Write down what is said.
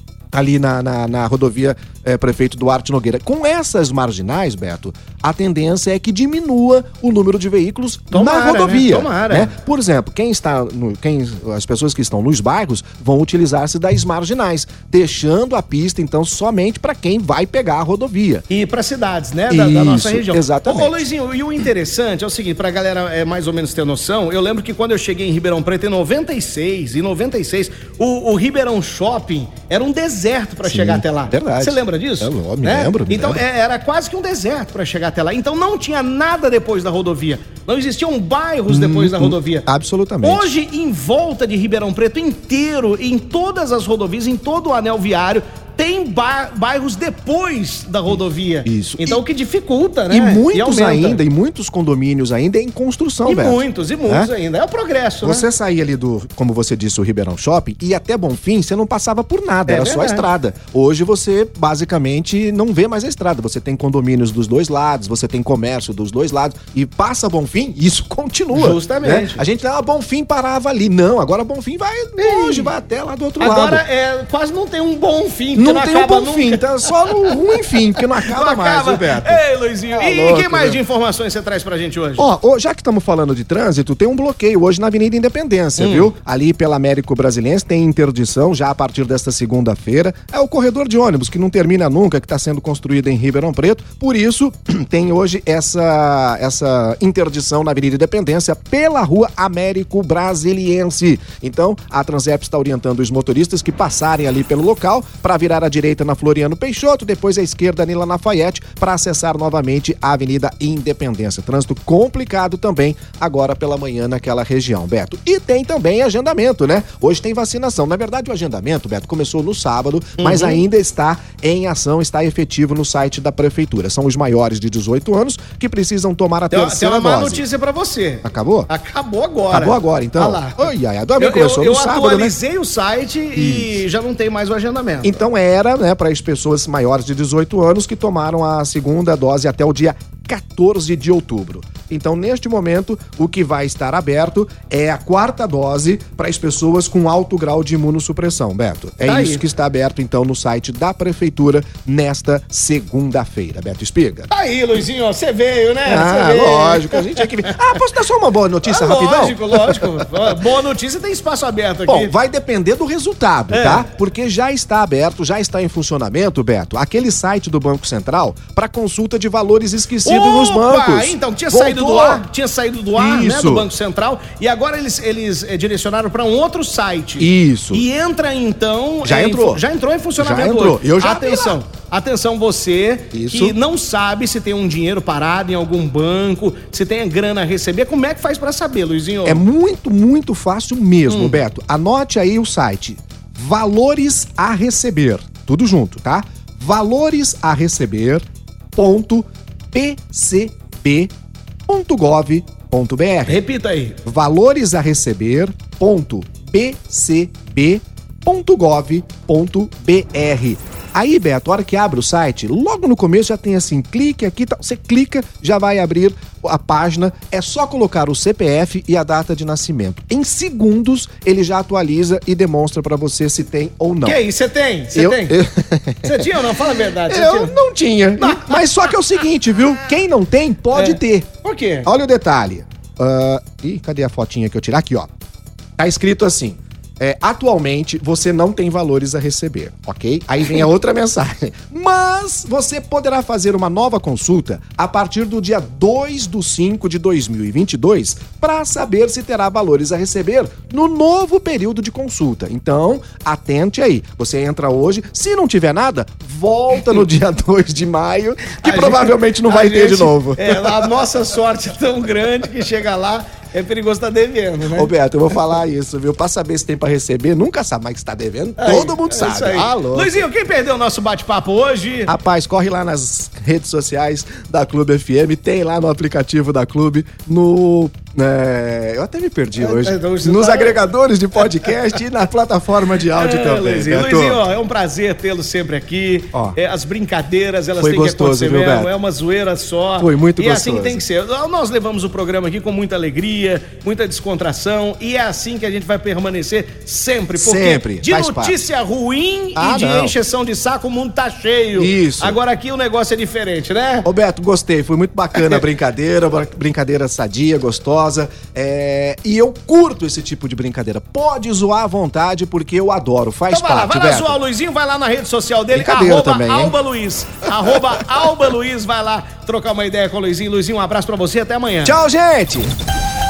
ali na, na, na rodovia eh, Prefeito Duarte Nogueira. Com essas marginais, Beto, a tendência é que diminua o número de veículos Tomara, na né? rodovia. Tomara. né? Por exemplo, quem está no, quem, as pessoas que estão nos bairros vão utilizar-se das marginais, deixando a pista, então, somente para quem vai pegar a rodovia. E para cidades, né? Da, da nossa Isso, região. exatamente. Ô, Luizinho, e o interessante é o seguinte, pra galera é, mais ou menos ter noção, eu lembro que quando eu cheguei em Ribeirão Preto em 96, em 96, o, o Ribeirão Shopping era um deserto pra chegar até lá. verdade. É, Você lembra disso? Eu me lembro, me então, lembro. é, era quase que um deserto pra chegar até lá. Então não tinha nada depois da rodovia. Não existiam bairros depois da rodovia. Hum, Absolutamente. Hoje, em volta de Ribeirão Preto inteiro, em todas as rodovias, em todo o anel viário, tem ba- bairros depois da rodovia. Isso. Então, E- o que dificulta, né? E muitos aumenta. ainda, e muitos condomínios ainda em construção, E Beto. muitos, e muitos Né? ainda. É o progresso, né? Você saía ali do, como você disse, o Ribeirão Shopping, e até Bonfim você não passava por nada, É era só a verdade. estrada. Hoje você basicamente não vê mais a estrada. Você tem condomínios dos dois lados, você tem comércio dos dois lados, e passa Bonfim, isso continua. Justamente. né? A gente, ah, Bonfim parava ali. Não, agora Bonfim vai longe, vai até lá do outro Agora, lado. é, quase não tem um bom fim. porque Não, tem um acaba bom fim, nunca. tá só no ruim fim, porque não acaba, Não mais, acaba. É, viu, Beto? Ei, Luizinho, Tá e louco, que mais né? de informações você traz pra gente hoje? Ó, ó, já que estamos falando de trânsito, tem um bloqueio hoje na Avenida Independência, viu? Ali pela Américo Brasilense tem interdição já a partir desta segunda-feira. É o corredor de ônibus que não termina nunca, que está sendo construído em Ribeirão Preto. Por isso, tem hoje essa, essa interdição na Avenida Independência pela Rua Américo Brasiliense. Então, a Transep está orientando os motoristas que passarem ali pelo local para virar à direita na Floriano Peixoto, depois à esquerda Nila Lafayette, para acessar novamente a Avenida Independência. Trânsito complicado também agora pela manhã naquela região, Beto. E tem também agendamento, né? Hoje tem vacinação. Na verdade, o agendamento, Beto, começou no sábado, mas Uhum. ainda está em ação, está efetivo no site da prefeitura. São os maiores de 18 anos que precisam tomar a tem, uma- tem terceira uma má dose. notícia pra você. Acabou? Acabou agora. Acabou agora, então. Olha lá. Oi, ai, ai. Do Eu, amigo eu- começou eu no sábado, né? atualizei o site e já não tem mais o agendamento. Então era, né, para as pessoas maiores de 18 anos que tomaram a segunda dose até o dia 14 de outubro. Então, neste momento, o que vai estar aberto é a quarta dose para as pessoas com alto grau de imunossupressão, Beto. É Tá aí. isso que está aberto, então, no site da Prefeitura nesta segunda-feira. Beto Espiga. Tá aí, Luizinho, ó, você veio, né? Você Ah, veio. lógico, a gente é que... Ah, posso dar só uma boa notícia Ah, rapidão? Lógico, lógico. Ó, Boa notícia tem espaço aberto aqui. Bom, vai depender do resultado, É. tá? Porque já está aberto, já está em funcionamento, Beto, aquele site do Banco Central para consulta de valores esquecidos nos Opa! bancos. Então, tinha Voltou. saído do ar, tinha saído do ar, né, Isso. do Banco Central, e agora eles, eles eh, direcionaram para um outro site. Isso. E entra então... Já em- entrou. Já entrou em funcionamento Já entrou. hoje. Eu já vi Atenção. Atenção você Isso. que não sabe se tem um dinheiro parado em algum banco, se tem grana a receber, como é que faz para saber, Luizinho? É muito, muito fácil mesmo, Hum. Beto. Anote aí o site. Valores a receber. Tudo junto, tá? Valores a receber. Ponto pcb.gov.br. Repita aí. valores a receber ponto pcb.gov.br. Aí, Beto, a hora que abre o site, logo no começo já tem assim, clique aqui, e tal. você clica, já vai abrir a página, é só colocar o CPF e a data de nascimento. Em segundos, ele já atualiza e demonstra pra você se tem ou não. Que aí, você tem? Você Eu- tem? eu- Você tinha ou não? Fala a verdade. você Eu tinha? não tinha. Mas só que é o seguinte, viu? Quem não tem, pode É. ter. Por quê? Olha o detalhe. Ah, ih, cadê a fotinha que eu tirar? Aqui, ó. Tá escrito assim. é, atualmente você não tem valores a receber, ok? Aí vem a outra mensagem. Mas você poderá fazer uma nova consulta a partir do dia 2 do 5 de 2022 para saber se terá valores a receber no novo período de consulta. Então, atente aí. Você entra hoje, se não tiver nada, volta no dia 2 de maio, que A provavelmente gente- não vai a ter de gente- novo. É, a nossa sorte é tão grande que chega lá, é perigoso estar devendo, né? Ô, Beto, eu vou falar isso, viu? Pra saber se tem pra receber, nunca sabe mais que você tá devendo. Aí, Todo mundo é isso sabe. aí. Alô. Luizinho, quem perdeu o nosso bate-papo hoje? Rapaz, corre lá nas redes sociais da Clube FM, tem lá no aplicativo da Clube, no. é, eu até me perdi hoje. é, hoje você Nos tá- agregadores de podcast e na plataforma de áudio É, também. Luizinho, Beto. Luizinho, ó, é um prazer tê-lo sempre aqui. Ó. É, as brincadeiras, elas Foi têm gostoso, que acontecer viu, mesmo. Beto? É uma zoeira só. Foi muito E é assim gostoso. que tem que ser. Nós levamos o programa aqui com muita alegria, muita descontração. E é assim que a gente vai permanecer sempre. Porque Sempre, de faz notícia ruim Ah, e de não. encheção de saco, o mundo tá cheio. Isso. Agora aqui o negócio é diferente, né? Roberto, gostei, foi muito bacana a brincadeira, bra- brincadeira sadia, gostosa. é, e eu curto esse tipo de brincadeira. Pode zoar à vontade, porque eu adoro, faz Então vai lá, parte. vai lá Beto. zoar o Luizinho, vai lá na rede social dele, Brincadeira arroba também, hein? Alba Luiz. Arroba Alba Luiz, vai lá trocar uma ideia com o Luizinho. Luizinho, um abraço pra você, até amanhã. Tchau, gente!